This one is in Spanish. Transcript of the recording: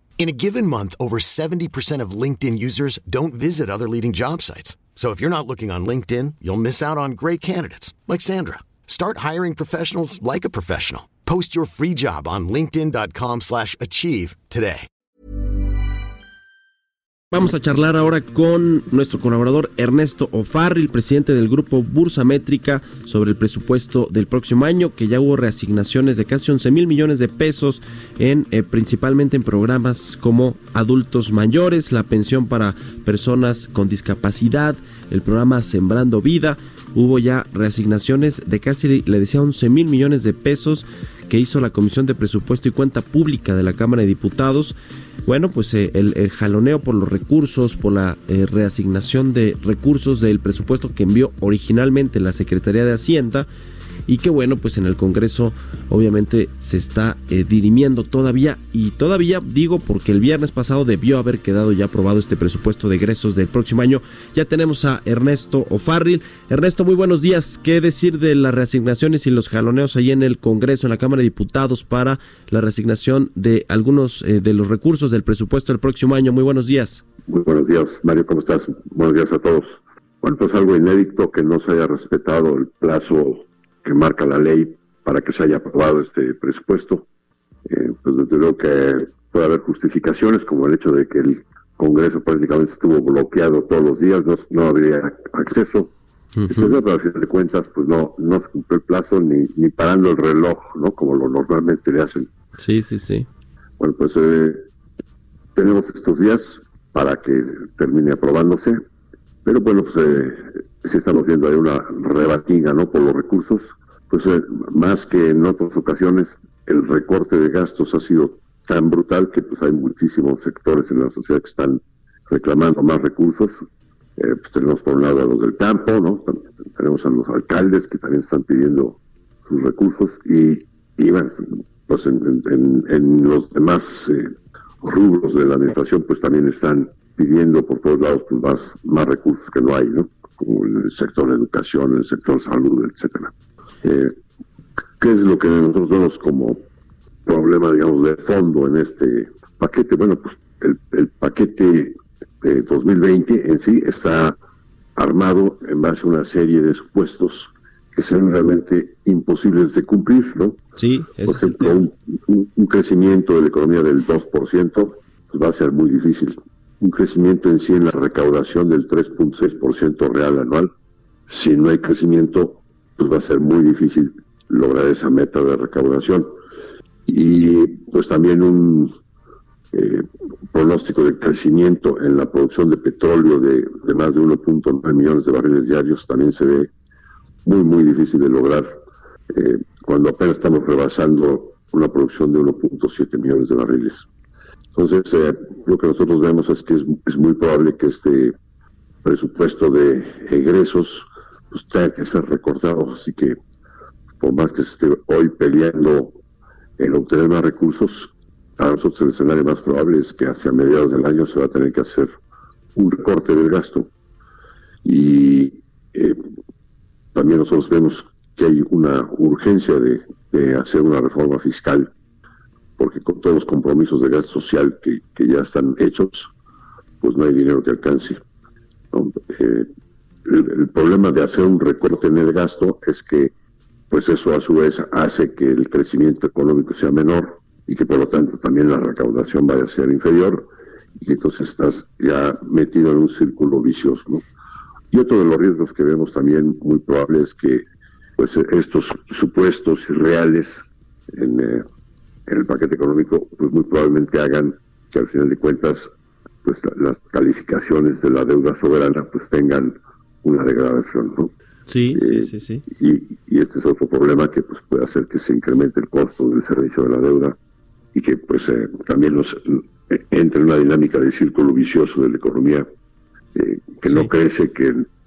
In a given month, over 70% of LinkedIn users don't visit other leading job sites. So if you're not looking on LinkedIn, you'll miss out on great candidates like Sandra. Start hiring professionals like a professional. Post your free job on linkedin.com/achieve today. Vamos a charlar ahora con nuestro colaborador Ernesto O'Farrill, presidente del grupo Bursa Métrica, sobre el presupuesto del próximo año, que ya hubo reasignaciones de casi 11 mil millones de pesos, en eh, principalmente en programas como adultos mayores, la pensión para personas con discapacidad, el programa Sembrando Vida. Hubo ya reasignaciones de casi, le decía, 11 mil millones de pesos que hizo la Comisión de Presupuesto y Cuenta Pública de la Cámara de Diputados. Bueno, pues eh, el, jaloneo por los recursos, por la eh, reasignación de recursos del presupuesto que envió originalmente la Secretaría de Hacienda y que bueno, pues en el Congreso obviamente se está eh, dirimiendo todavía y todavía digo porque el viernes pasado debió haber quedado ya aprobado este presupuesto de egresos del próximo año. Ya tenemos a Ernesto O'Farrill. Ernesto, muy buenos días. ¿Qué decir de las reasignaciones y los jaloneos ahí en el Congreso, en la Cámara de Diputados para la reasignación de algunos eh, de los recursos del presupuesto del próximo año? Muy buenos días. Muy buenos días, Mario, ¿cómo estás? Buenos días a todos. Bueno, pues algo inédito que no se haya respetado el plazo que marca la ley para que se haya aprobado este presupuesto. Eh, pues desde luego que puede haber justificaciones como el hecho de que el Congreso prácticamente estuvo bloqueado todos los días, no, no habría acceso. Entonces, pero a fin de cuentas, pues no, no se cumplió el plazo ni, ni parando el reloj, ¿no? Como lo normalmente le hacen. Sí, sí, sí. Bueno, pues eh, tenemos estos días para que termine aprobándose, pero bueno, pues eh, sí estamos viendo ahí una rebatiga, ¿no? Por los recursos, pues eh, más que en otras ocasiones, el recorte de gastos ha sido tan brutal que pues hay muchísimos sectores en la sociedad que están reclamando más recursos. Eh, pues tenemos por un lado a los del campo, ¿no? Tenemos a los alcaldes que también están pidiendo sus recursos y, y bueno, pues en, en, en los demás eh, rubros de la administración pues también están pidiendo por todos lados pues, más, más recursos que no hay, ¿no? Como en el sector de educación, en el sector salud, etcétera. Eh, ¿Qué es lo que nosotros vemos como problema, digamos, de fondo en este paquete? Bueno, pues el, el paquete de 2020 en sí está armado en base a una serie de supuestos que sean realmente imposibles de cumplir, ¿no? Sí, Por ejemplo, un, un, un, crecimiento de la economía del 2% pues va a ser muy difícil. Un crecimiento en sí en la recaudación del 3.6% real anual, si no hay crecimiento, pues va a ser muy difícil lograr esa meta de recaudación. Y pues también un eh, pronóstico de crecimiento en la producción de petróleo de, de más de 1.9 millones de barriles diarios también se ve muy, muy difícil de lograr eh, cuando apenas estamos rebasando una producción de 1.7 millones de barriles. Entonces, eh, lo que nosotros vemos es que es, muy probable que este presupuesto de egresos pues, tenga que ser recortado. Así que, por más que se esté hoy peleando en obtener más recursos, a nosotros el escenario más probable es que hacia mediados del año se va a tener que hacer un recorte del gasto. Y eh, también nosotros vemos que hay una urgencia de, hacer una reforma fiscal, porque con todos los compromisos de gasto social que, que ya están hechos, pues no hay dinero que alcance. Eh, el, problema de hacer un recorte en el gasto es que, pues eso a su vez hace que el crecimiento económico sea menor y que por lo tanto también la recaudación vaya a ser inferior y entonces estás ya metido en un círculo vicioso. Y otro de los riesgos que vemos también muy probable es que pues estos supuestos irreales en, eh, en, el paquete económico pues muy probablemente hagan que al final de cuentas pues la, las calificaciones de la deuda soberana pues tengan una degradación, ¿no? Sí, eh, sí, sí, sí. Y, y, este es otro problema que pues puede hacer que se incremente el costo del servicio de la deuda y que pues eh, también nos eh, entre en una dinámica de círculo vicioso de la economía eh, que sí. no crece, que,